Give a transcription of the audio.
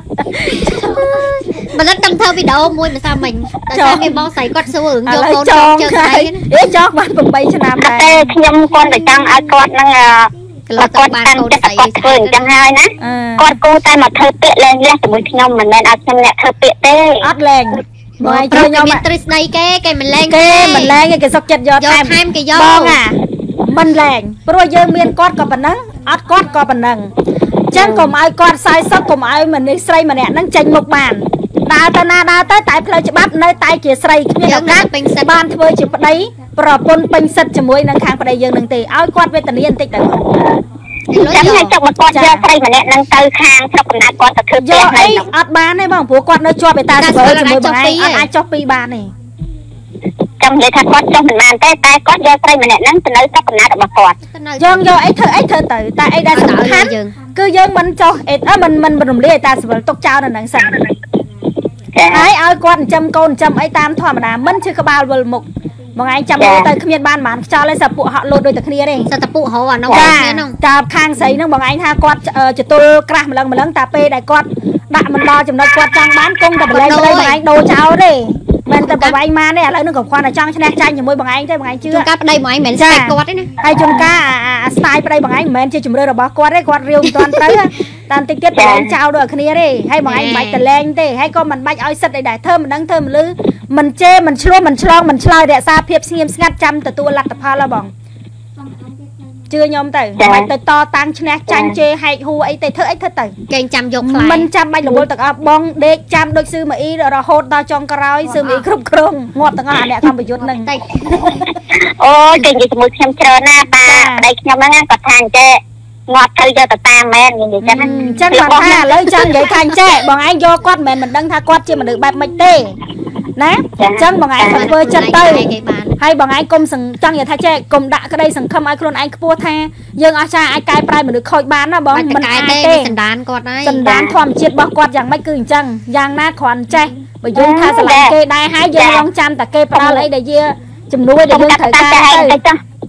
បើលិតកំធ្វើវីដេអូមួយមិនសាមិញតែថាមានបងស្រីគាត់សួររឿងឥយកឡូវកូនចចងងជើងហើស្រីយអេចងបាន8ឆ្នាំតែដែរខ្ញុំគាត់តែចង់ឲ្យគាត់នឹងកន្លងទៅគាត់បានតាំងកូនចិត្តស្រីគាត់ធ្វើអញ្ចឹងហើយណាអឺគាត់គូតែមកធ្វើពាក្យលែងលះជាមួយខ្ញុំមិនមែនឲ្យខ្ញុំអ្នកធ្វើពាក្យទេអត់លែង បងបងឯងព្រោះជួយខ្ញុំមានទ្រឹស្ដីគេគេមិនលែងគេមិនលែងទេគេសុកចិត្តយកយកថែមថែមគេយកបងអាមិនលែងព្រោះយើងមានគាត់ក៏ប៉ុណ្ណឹងអត់គាត់ក៏ប៉ុណ្ណឹងអញ្ចឹងកុំឲ្យគាត់សាយសឹកកុំឲ្យមនុស្សស្រីម្នាក់ហ្នឹងចេញមុខបានដើរទៅណាដើរទៅតែផ្លូវច្បាប់នៅតែជាស្រីគ្មានយើឱងកាណាសពេញសិនបានធ្វើជាប្តីប្រពន្ធពេញសិទ្ធជាមួយនឹងខាងប្តីយើងនឹងទេឲ្យគាត់វេទនាបន្តិចទៅ ចាំឲ្យចុកមកគាត់យកស្រីម្នាក់ហ្នឹងទៅខាងស្រុកកំណើតគាត់ទៅធ្វើយពាក្កយហើអីយអត់បានទេបងព្រោះគាត់នៅជាប់ឯតាសវើជាមួយបងឯងអត់អាចចុះពីបានទេចាំនិយាយថាគាត់ចុះមិនបានទេតែគាត់យកស្រីម្នាក់ហ្នឹងទៅនៅស្រុកកំណើតរបស់គាត់យើងយកអីធ្វើអីធ្វើទៅតែអីដែលសំខាន់យើងគឺយើងមិនចុះអេអឺមិនមិនមិនរំលាយឯតាសវើទុកចោលនៅនឹងសិនចាហើយឲ្យគាត់ចិញ្ចឹមកូនចិញ្ចឹមអីតាមធម្មតាមិនឈឺក្បាលវិលមុខ បងឯងចាំមើលទៅគ្មានបានបានខ្យល់ឯងសាពួកហក់លោតដូចតែគ្នាទេសតពុហៅអានោះចាគ្នានោះតាខាងស្រីហ្នឹងបងឯងថាគាត់ចតុលក្រាស់ម្លឹងម្លឹងតែពេលដែលគាត់ដាក់មិនដល់ចំណុចគាត់ចង់បានគង់តែបលែងបលែងបងឯងដូរចោលទេ មិនតែបងឯងមកទេឥឡូវហ្នឹងក៏គាត់តែចង់ឈ្នះចាញ់ជាមួយបងឯងទេបងឯងជឿជួនកាលប្តីមកឯងមិនចាស្គាល់គាត់ទេណាហើយជួនកាលអាអាអាស្ទាយប្តីបងឯងមិនមែនជាជំរឿរបស់គាត់ទេគាត់រាវមិនទាន់ត្រូវតែបន្តិចទៀតបងឯងចោលដូចគ្នាទេហើយបងឯងមិនបាច់តលែងទេហើយក៏មិនបាច់ឲ្យសិតអីដែរធ្វើមិនដឹងធ្វើមិនលឺមិនជេរមិនឆ្លោះមិនឆ្លងមិនឆ្លើយរក្សាភាពស្ងៀមស្ងាត់ចាំទទួលលទ្ធផលហ៎បង ជឿខ្ញុំទៅមិនបាច់ទៅតតាំងឈ្នះចាញ់ជេរហែកហួរអីទៅធ្វើអីធ្វើទៅគេចាំយកខ្លាមិនចាំបាច់រវល់ទាំងអស់បងដេកចាំដូចស៊ឺម៉ាអ៊ីរហូតដល់ចុងក្រោយស៊ឺម៉ាអ៊ីគ្រប់គ្រងងាប់ទាំងអស់អាអ្នកកម្មយុទ្ធហ្នឹងតែអូយគេនិយាយជាមួយខ្ញុំច្រើនណាស់បាប្តីខ្ញុំហ្នឹងគាត់ថាអញ្ចេះងាត់ទៅយកទៅតាមមែននិយាយចឹងណាអញ្ចឹងគាត់ថាឥឡូវចង់និយាយថាអញ្ចេះបងឯងយកគាត់មិនមែនមិនដឹងថាគាត់ជាមនុស្សបែបម៉េចទេណាអញ្ចឹងបងឯងគាត់ធ្វើចិត្តទៅគេបាន ហើយបងឯងគុំសង្ចង់និយាយថាចេះគុំដាក់ក្តីសង្ឃឹមឲ្យខ្លួនឯងខ្ពស់ថាយើងអស់ចាអាចកែប្រែមនុស្សខូចបានណាបងបាច់មិនតកែអាចទេទេសណ្ដានគាត់ហើយសន្តានធម្មជាតិរបស់គាត់យ៉ាងម៉េចគឺអញ្ចឹងយ៉ាងណាគ្រាន់ចេះបើយើងថាស្រឡាញ់គេដែរហើយយើងរងចាំតែគេផ្ដាល់អីដែលជាជំនួយដែលយើងត្រូវការទៅទៅចុះ